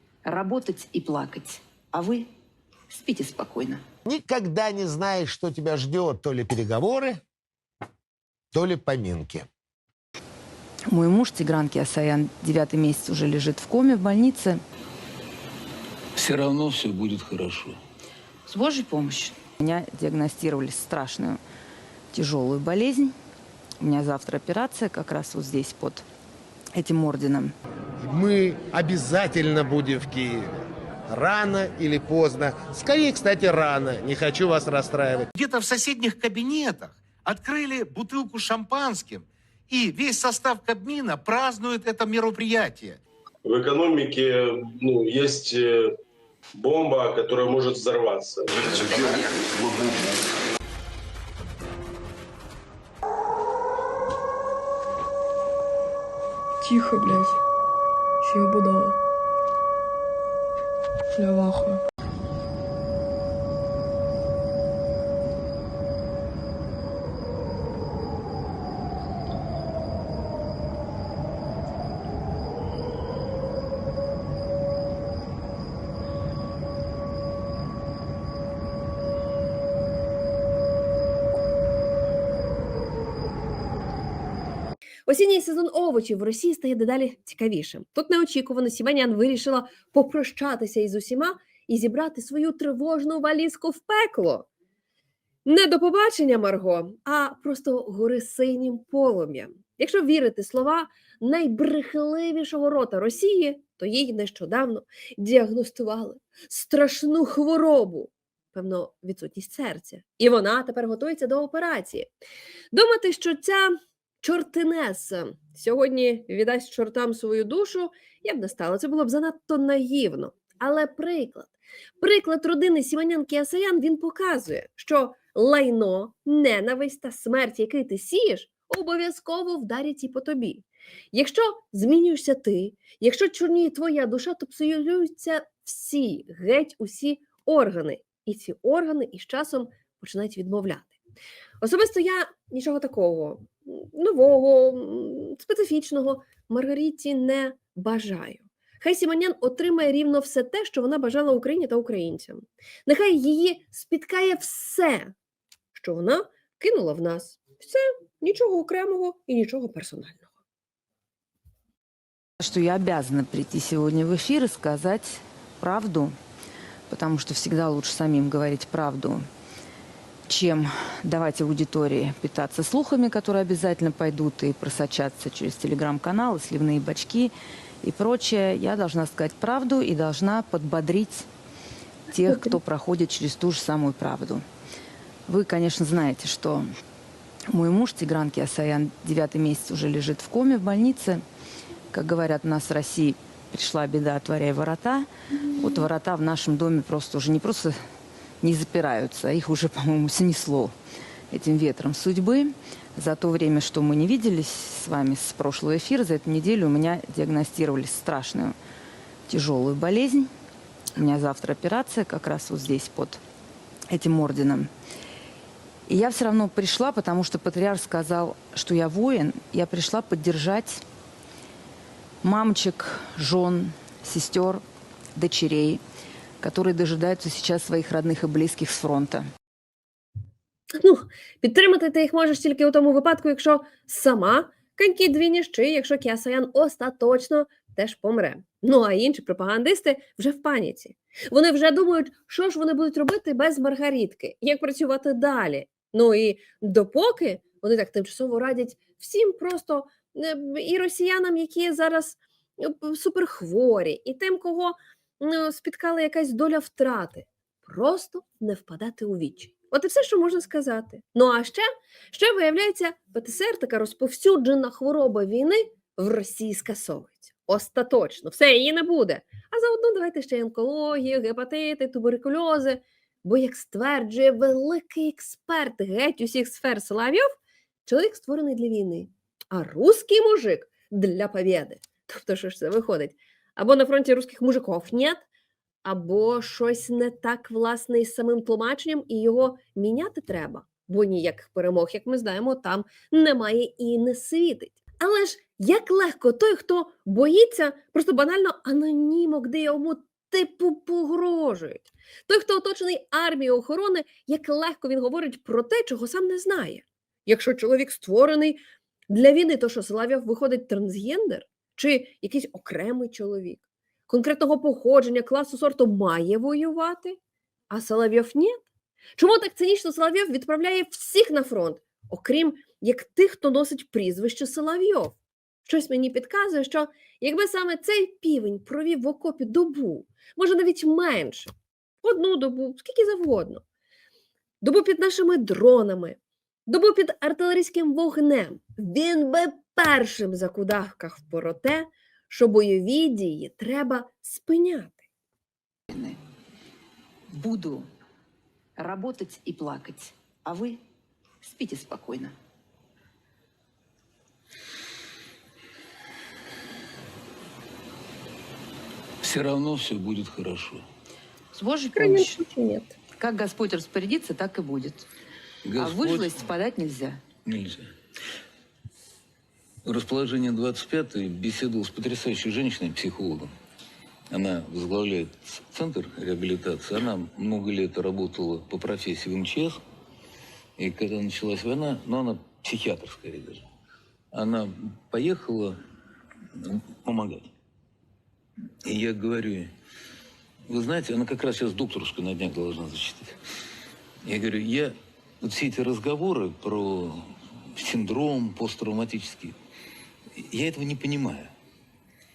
работать и плакать. А вы спите спокойно. Никогда не знаешь, что тебя ждет. То ли переговоры, то ли поминки. Мой муж Тигран Киасаян девятый месяц уже лежит в коме в больнице. Все равно все будет хорошо. С Божьей помощью. Меня диагностировали страшную тяжелую болезнь. У меня завтра операция как раз вот здесь под этим орденом. Мы обязательно будем в Киеве. Рано или поздно. Скорее, кстати, рано. Не хочу вас расстраивать. где-то в соседних кабинетах открыли бутылку шампанским, и весь состав Кабмина празднует это мероприятие. В экономике ну, есть э, бомба, которая может взорваться. Тихо, блядь. Ще буду. Бля, в Осінній сезон овочів в Росії стає дедалі цікавішим. Тут неочікувано Сіманян вирішила попрощатися із усіма і зібрати свою тривожну валізку в пекло. Не до побачення, Марго, а просто гори синім полум'ям. Якщо вірити слова найбрехливішого рота Росії, то їй нещодавно діагностували страшну хворобу, певно, відсутність серця. І вона тепер готується до операції. Думати, що ця чортинеса сьогодні віддасть чортам свою душу, я б не стала. Це було б занадто наївно. Але приклад, приклад родини Сіманян Кіасаян він показує, що лайно, ненависть та смерть, який ти сієш, обов'язково вдарять і по тобі. Якщо змінюєшся ти, якщо чорніє твоя душа, то псуються всі, геть усі органи. І ці органи із часом починають відмовляти. Особисто я нічого такого нового, специфічного Маргариті не бажаю. Хай Сіманян отримає рівно все те, що вона бажала Україні та українцям. Нехай її спіткає все, що вона кинула в нас. Все, нічого окремого і нічого персонального. Что я обязана прийти сегодня в эфир и сказать правду, потому что всегда лучше самим говорить правду, чем давать аудитории питаться слухами, которые обязательно пойдут и просочатся через телеграм-каналы, сливные бачки и прочее. Я должна сказать правду и должна подбодрить тех, кто проходит через ту же самую правду. Вы, конечно, знаете, что мой муж Тигран Киасаян девятый месяц уже лежит в коме в больнице. Как говорят у нас в России, пришла беда, отворяй ворота. Вот ворота в нашем доме просто уже не просто не запираются, их уже, по-моему, снесло этим ветром судьбы. За то время, что мы не виделись с вами с прошлого эфира, за эту неделю у меня диагностировали страшную тяжелую болезнь. У меня завтра операция как раз вот здесь под этим орденом. И я все равно пришла, потому что патриарх сказал, что я воин. Я пришла поддержать мамочек, жен, сестер, дочерей, которые дожидаются сейчас своих родных и близких с фронта. Ну, підтримати ти їх можеш тільки у тому випадку, якщо сама каньки дві ніщи, якщо Кіасаян остаточно теж помре. Ну а інші пропагандисти вже в паніці. Вони вже думають, що ж вони будуть робити без Маргарітки, як працювати далі. Ну і допоки вони так тимчасово радять всім просто е, і росіянам, які зараз е, суперхворі, і тим, кого спіткала якась доля втрати, просто не впадати у відчай. От і все, що можна сказати. Ну а ще, ще виявляється, ПТСР, така розповсюджена хвороба війни, в Росії скасовується. Остаточно, все її не буде. А заодно давайте ще онкологію, гепатити, туберкульози. Бо, як стверджує великий експерт геть усіх сфер Соловйов, чоловік створений для війни, а русський мужик для побєди. Тобто, що ж це виходить? Або на фронті русських мужиків нет, або щось не так власне із самим тлумаченням, і його міняти треба. Бо ніяких перемог, як ми знаємо, там немає і не світить. Але ж як легко той, хто боїться, просто банально анонімок, де йому типу погрожують. Той, хто оточений армією охорони, як легко він говорить про те, чого сам не знає. Якщо чоловік створений для війни, то що Соловйов виходить трансгендер чи якийсь окремий чоловік конкретного походження, класу сорту має воювати, а Соловйов ні? Чому так цинічно Соловйов відправляє всіх на фронт, окрім як тих, хто носить прізвище Соловйов? Щось мені підказує, що якби саме цей півень провів в окопі добу, може навіть менше, одну добу, скільки завгодно, добу під нашими дронами, добу під артилерійським вогнем, він би першим закудахкав про те, що бойові дії треба спиняти. Буду работать и плакать, а вы спите спокойно. Все равно все будет хорошо. С Божьей помощью. случае нет. Как Господь распорядится, так и будет. А Господь выжлость подать нельзя. нельзя. В расположении 25 беседовал с потрясающей женщиной, психологом. Она возглавляет центр реабилитации. Она много лет работала по профессии в МЧС. И когда началась война, ну, она психиатр скорее даже, она поехала м, помогать. И я говорю ей, вы знаете, она как раз сейчас докторскую на днях должна зачитать. Я говорю, я вот все эти разговоры про синдром посттравматический, я этого не понимаю.